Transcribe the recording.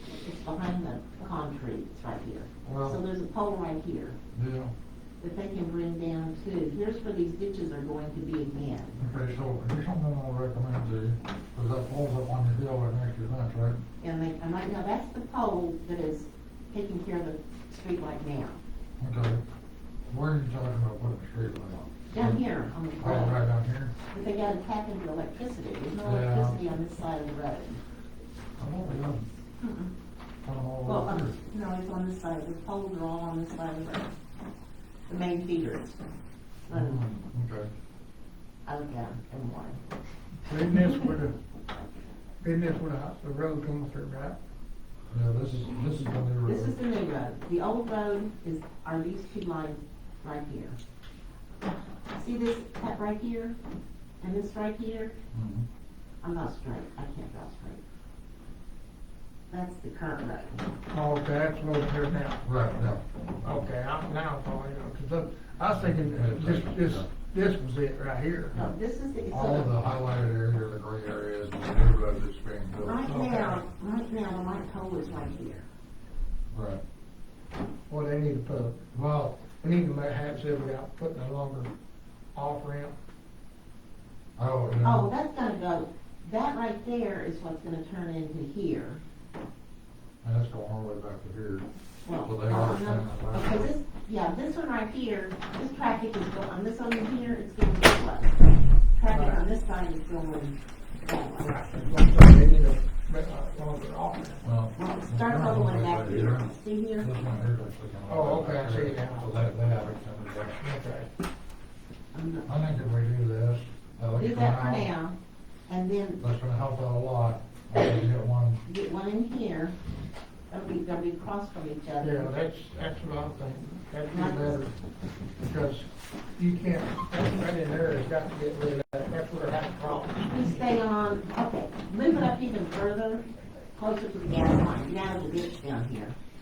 it's behind the concrete, it's right here. Well- So there's a pole right here. Yeah, that they can bring down too. Here's where these ditches are going to be again. okay, so here's something I'll recommend to you, because that pole's up on the hill right next to your fence, right? And they, and right now, that's the pole that is taking care of the street right now. Okay, where are you talking about putting the street light on? Down here on the Oh, right road. down here? But they gotta tap into electricity. There's no Yeah. electricity on this side of the road. I'm over here, Mm-mm. I'm all Well, over here. um, no, it's on this side. The poles are all on this side of the road. The main feeders. Um, Mm, Okay. Oh, yeah, and one. Isn't this where the, isn't this where the- the road comes through, right? Yeah, this is, this is the new road. This is the new road. The old road is, are these two lines right here. See this cut right here and this right here? Mhm. I'm not straight. I can't draw straight. That's the current road. Oh, okay, that's over here now. Right, yeah. Okay, I'm now following you, because look, I was thinking that this, this, this was it right here. No, this is the, it's All of the a, highlighted area, the gray area is the new road that's being built. right Okay. now, right now, the light pole is right here. Right. Well, they need to put, well, we need to make, have, see if we got putting a longer off ramp. Oh, yeah. Oh, that's gonna go, that right there is what's gonna turn into here. And that's going all the way back to here. Well, Well, they are uh, no, standing alone. Okay, this, yeah, this one right here, this traffic is going, on this one in here, it's going this way. Traffic on this side is going that way. Right, that's why They need to make a longer off ramp. Well, Well, it starts all the way back here, see This here? one here that's looking. Oh, okay, I see it now. So that, they have extended that. Okay. I'm not- I think if we do this. that'll Do that for come out. now, and then That's gonna help out a lot. I can get one, get one in here, that'll be, they'll be across from each Yeah, other. that's, that's what I'm thinking, that'd be better, because you can't, that right in there has got to get rid of that, that's where it has a problem. We stay on, okay, move it up even further, closer to the gas line, get out of the ditch down here.